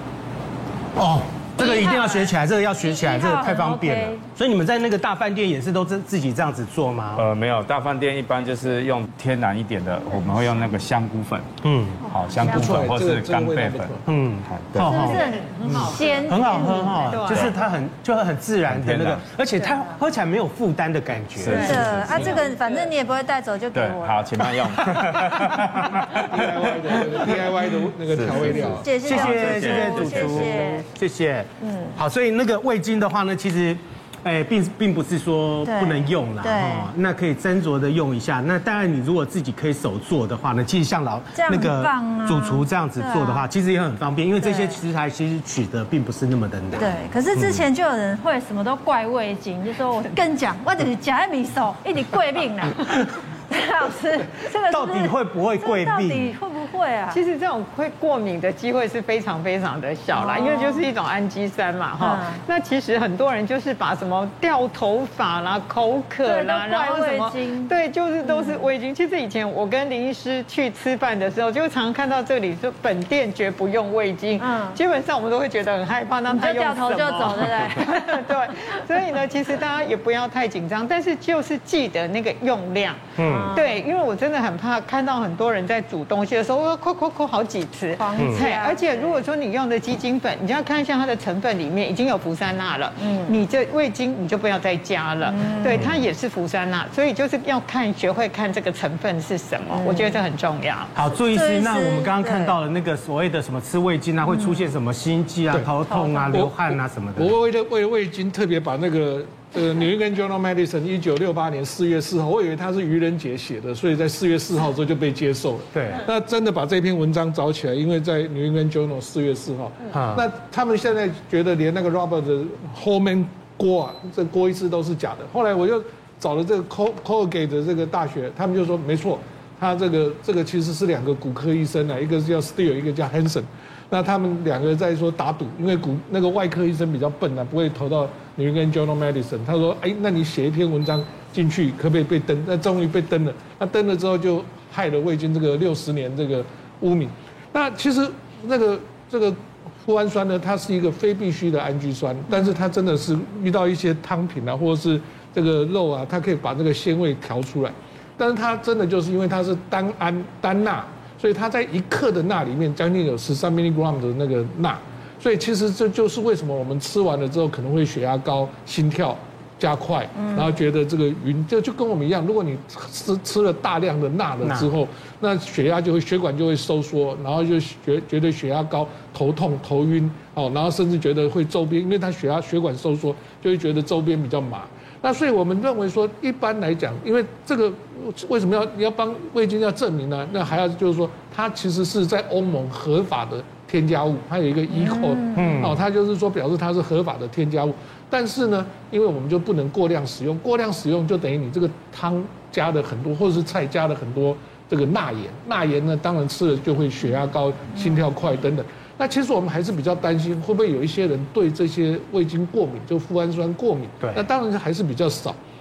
哦，这个一定要学起来，这个要学起来，一这号个太方便很了 OK。所以你们在那个大饭店也是都自自己这样子做吗？呃，没有，大饭店一般就是用天然一点的，我们会用那个香菇粉，嗯好，香菇不错粉或这个是这个干味道贝不粉，错嗯，好对好是不好是。很好鲜？很好喝哈，对就是它很就很自然的那很天个然，而且它喝起来没有负担的感是觉。真的啊，这个反正你也不会带走，就给对，我了。好，请慢用。 DIY 的 DIY 的那个调味料。啊谢谢谢老谢师谢谢主谢厨谢，谢谢。嗯，好，所以那个味精的话呢，其实。哎，并并不是说对不能用啦，对哈那可以斟酌的用一下。那当然，你如果自己可以手做的话呢，其实像老这样那很个棒啊主厨这样子做的对啊话，其实也很方便，因为这些对食材其实取得并不是那么的难。对，可是之前就有人会什么都怪味精，就说我跟你讲，我只是夹米 手，一直贵病啦。老师，这个是不是到底会不会过敏这到底会不会啊？其实这种会过敏的机会是非常非常的小啦，哦因为就是一种氨基酸嘛，哈嗯。那其实很多人就是把什么掉头发啦、口渴啦，对都怪然后什么味精嗯对，就是都是味精。其实以前我跟林医师去吃饭的时候，就常看到这里说本店绝不用味精，嗯嗯，基本上我们都会觉得很害怕，那你他就用掉什头就走，么？对不对？ 对，所以呢，其实大家也不要太紧张，但是就是记得那个用量。啊嗯，对，因为我真的很怕看到很多人在煮东西的时候，我要扣扣扣好几次。狂对，加而且如果说你用的鸡精粉，你就要看一下它的成分里面已经有氟酸钠了，嗯，你这味精你就不要再加了，嗯对，它也是氟酸钠，所以就是要看学会看这个成分是什嗯么，我觉得这很重要。好，注意注意是是嗯那我们刚刚看到了那个所谓的什么吃味精啊，会出现什么心悸啊、对头痛啊、流汗啊什么的。我为了为了味精特别把那个呃《New England Journal Medicine》一九六八年四月四号，我以为它是愚人节写的，所以在四月四号之后就被接受了。对那真的把这篇文章找起来，因为在《New England Journal》四月四号。啊那他们现在觉得连那个 Robert 的 Holman 锅啊，这锅一次都是假的。后来我就找了这个 Col- Colgate 的这个大学，他们就说没错。他这个这个其实是两个骨科医生啊，一个是叫 Steele，一个叫 Hanson。那他们两个在说打赌，因为骨那个外科医生比较笨啊，不会投到《New England Journal Medicine》。他说：“哎，那你写一篇文章进去，可不可以被登？”那终于被登了。那登了之后，就害了魏军这个六十年这个污名。那其实那个这个富氨酸呢，它是一个非必需的氨基酸，但是它真的是遇到一些汤品啊，或者是这个肉啊，它可以把这个鲜味调出来。但是它真的就是因为它是单胺单钠，所以它在一克的钠里面将近有十三 milligram 的那个钠，所以其实这就是为什么我们吃完了之后可能会血压高、心跳加快，然后觉得这个晕，就就跟我们一样，如果你吃吃了大量的钠了之后，那血压就会血管就会收缩，然后就觉觉得血压高、头痛、头晕哦，然后甚至觉得会周边，因为它血压血管收缩，就会觉得周边比较麻。那所以我们认为说，一般来讲，因为这个为什么要你要帮味精要证明呢？那还要就是说，它其实是在欧盟合法的添加物，它有一个 E code，嗯，哦，它就是说表示它是合法的添加物。但是呢，因为我们就不能过量使用，过量使用就等于你这个汤加了很多，或者是菜加了很多这个钠盐，钠盐呢，当然吃了就会血压高、心跳快等等。那其实我们还是比较担心，会不会有一些人对这些味精过敏，就富氨酸过敏？对那当然还是比较少。